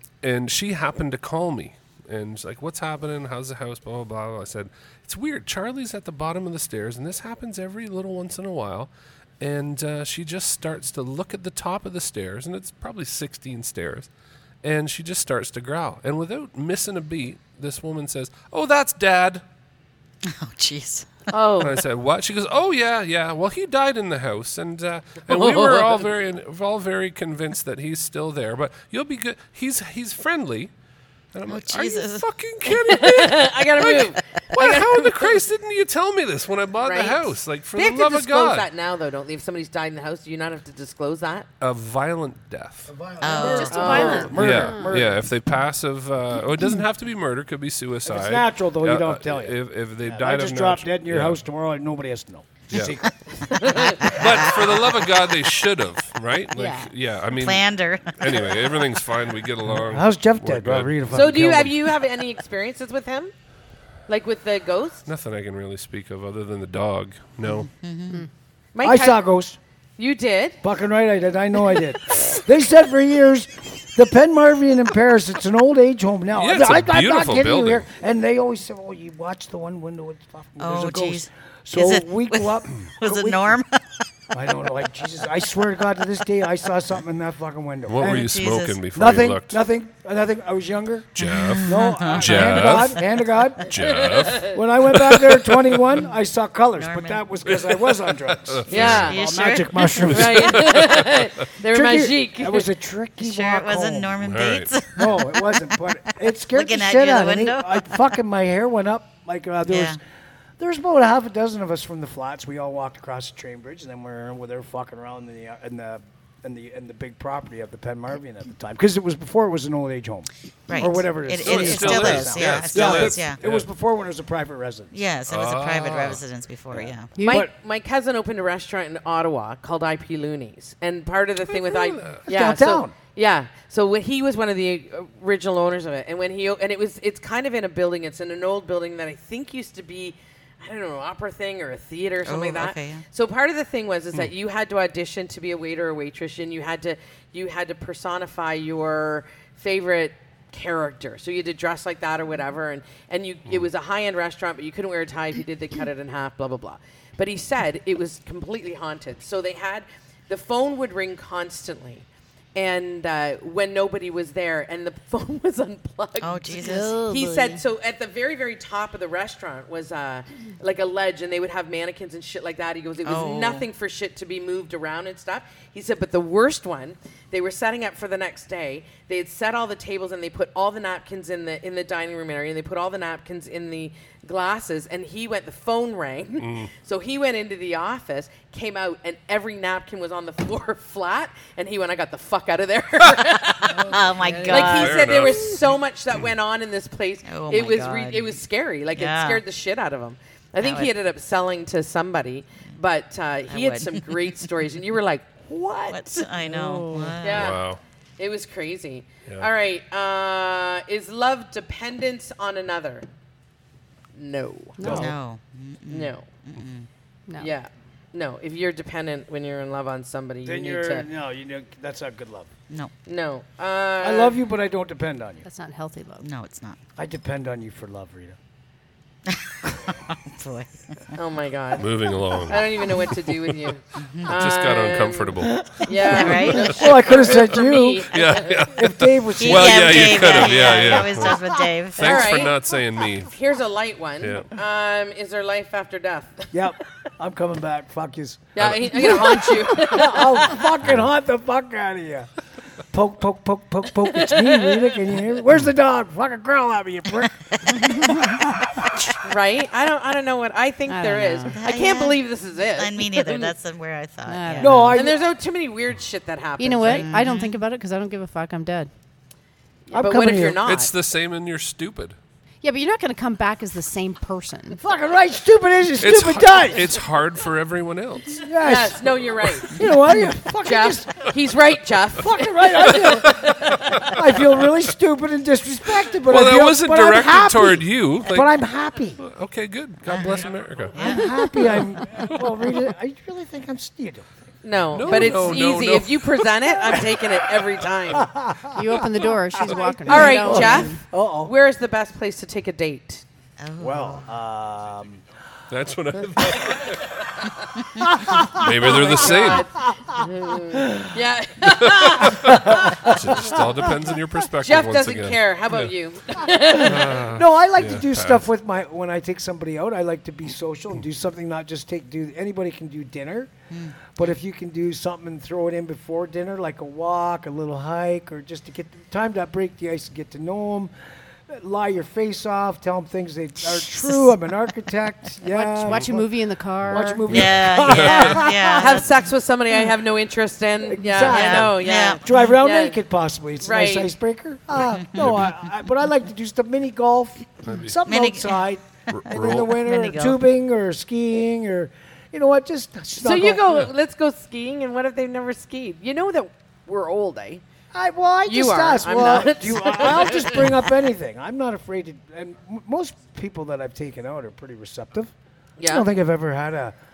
and she happened to call me and she's like what's happening how's the house blah blah blah i said it's weird charlie's at the bottom of the stairs and this happens every little once in a while and uh, she just starts to look at the top of the stairs and it's probably 16 stairs and she just starts to growl and without missing a beat this woman says oh that's dad Oh, jeez. and I said, "What?" She goes, "Oh yeah, yeah. Well, he died in the house, and uh, and we were all very all very convinced that he's still there. But you'll be good. He's he's friendly." And I'm like, "Are you Jesus." fucking kidding me? Oh, I gotta move. Why, how in the Christ didn't you tell me this when I bought Right. the house? Like for they the have to love of disclose God, that now, though, don't they? If somebody's died in the house, do you not have to disclose that? a violent death." just Oh, a violent. yeah, Murder. yeah. If they passive, uh, oh, it doesn't have to be murder. Could be suicide. uh, natural, though, you don't have to tell you. If, if they died I of just dropped natural- dead in your yeah. house tomorrow and nobody has to know. Yeah. but for the love of God, they should have, right? Like, Yeah. yeah. I mean, Plander. anyway, everything's fine. We get along. How's Jeff We're dead? good. Well, Rita So fucking do you killed have him. you have any experiences with him, like with the ghost? Nothing I can really speak of other than the dog. No. My I cou- saw ghosts. You did. Fucking right, I did. I know I did. they said for years, the Penmarvian in Paris, it's an old age home now. Yeah, it's a I, I'm not beautiful kidding building. you here. And they always say, well, you watch the one window, it's fucking, there's Oh, a jeez. ghost. So Is it- we go up. Was it we- Norm? I don't know. Like, Jesus, I swear to God, to this day, I saw something in that fucking window. What were And you Jesus. smoking before Nothing, you looked? nothing, nothing. I was younger. Jeff. No, uh, hand Jeff. of God, hand of God. Jeff. When I went back there at 21, I saw colors, but Norman. that was because I was on drugs. Yeah. you Well, sure? Magic mushrooms. Right. They're Tricky- magique. That was a tricky Sure, walk it wasn't home. Norman All right. Bates. No, it wasn't. But it scared Looking the at shit you out out of the me. window. I fucking my hair went up. Like uh, there Yeah. was, there was about a half a dozen of us from the flats. We all walked across the train bridge, and then we were, we were fucking around in the uh, in the in the in the big property of the Penmarvin at the time because it was before it was an old age home Right. or whatever it It, it, is. Still it is. still, Still is. is. Yeah, Yeah, it still still is. is. Yeah. It was before when it was a private residence. Yes, it was a private Ah. residence before. Yeah. You- my, my cousin opened a restaurant in Ottawa called IP Looney's, and part of the thing with I yeah downtown. So, yeah, so when he was one of the original owners of it, and when he o- and it was it's kind of in a building. It's in an old building that I think used to be. I don't know, an opera thing or a theater or something Oh, like that. okay, yeah. Hmm. So part of the thing was is that you had to audition to be a waiter or waitress, and you had to you had to personify your favorite character. So you had to dress like that or whatever, and and you Hmm. it was a high end restaurant, but you couldn't wear a tie. If you did, they cut it in half. Blah blah blah. But he said it was completely haunted. So they had the phone would ring constantly. And uh, when nobody was there, and the phone was unplugged. Oh, Jesus. He said so at the very very top of the restaurant was uh, like a ledge, and they would have mannequins and shit like that. He goes, it was Oh. nothing for shit to be moved around and stuff. He said, but the worst one, they were setting up for the next day. They had set all the tables and they put all the napkins in the in the dining room area, and they put all the napkins in the glasses, and he went. The phone rang, so he went into the office, came out, and every napkin was on the floor flat. And he went, "I got the fuck out of there." Oh my god. Like he Fair said, there enough. was so much that went on in this place. Oh it my was God. re- it was scary. Like it Yeah. scared the shit out of him. I think I he would- ended up selling to somebody, but uh, he had would. some great stories, and you were like, "What?" What? I know. Wow. Oh. Yeah, Wow. it was crazy. Yeah. All right, uh, is love dependence on another? No, No. No. no, No. yeah, no. If you're dependent when you're in love on somebody, Then you you're need to no, you know that's not good love. No. no. Uh, I love you, but I don't depend on you. That's not healthy love. No, it's not. I depend on you for love, Rita. Boy. Oh my god, Moving along. I don't even know what to do with you. Just got Um, uncomfortable. Yeah, right? Well, I could have said For you me, yeah, yeah. if Dave was. She Well, gave yeah, you Dave that, could've, yeah, yeah. I was just with Dave. Thanks for Alright. not saying me. Here's a light one. Yeah. Um, is there life after death? yep, I'm coming back. Fuck you. Yeah, I- I'm gonna haunt you. I'll fucking haunt the fuck out of you. Poke, poke, poke, poke, poke. It's me, Rita. Can you hear me? Where's the dog? Fucking growl at me, you prick. right? I don't. I don't know what I think I there is. don't I can't Yeah. believe this is it. And me neither. That's where I thought. I yeah. don't No, I. and there's oh, too many weird shit that happens. You know what? right? I don't think about it because I don't give a fuck. I'm dead. I'm but what coming if you're here. not? It's the same in your stupid. Yeah, but you're not going to come back as the same person. fucking right. Stupid is you. It's Stupid har- dies. It's hard for everyone else. yes. yes. No, you're right, You know what? You fucking just Jeff. He's right, Jeff. fucking right. I feel, I feel really stupid and disrespected, but Well, I that feel, wasn't but I'm directed happy. toward you. But Like, I'm happy. okay, good. God bless America. I'm happy. I'm. Well, Rita, I really think I'm stupid. No, No, but it's no, no, easy. no. If you present it, I'm taking it every time. All You open the door, she's walking. right, You know? Jeff. Uh-oh. Where is the best place to take a date? Well, um, That's what I thought. Maybe they're the same. Yeah, It just all depends on your perspective. Jeff once doesn't again. care. How about you? no, I like Yeah, to do pass. stuff with my when I take somebody out. I like to be social and do something, not just take. Do anybody can do dinner, but if you can do something and throw it in before dinner, like a walk, a little hike, or just to get time to break the ice and get to know them. Lie your face off. Tell them things they are true. I'm an architect. Yeah. Watch a movie in the car. Watch a movie. Yeah, yeah, yeah. Have sex with somebody I have no interest in. Yeah, I Exactly. know. Yeah. Yeah. Drive around Yeah. naked, possibly. It's a nice Right. icebreaker. Ah, no, I, I, but I like to do stuff mini golf, something Mini- outside, R- and in the roll- winter, Mini or golf. tubing or skiing or, you know what, just So you snuggle. go. Let's go skiing. And what if they've never skied? You know that we're old, eh? I, well, I You just are. asked. I'm well, not. do you, I'll just bring up anything. I'm not afraid to. And m- most people that I've taken out are pretty receptive. I Yeah. don't think I've ever had a.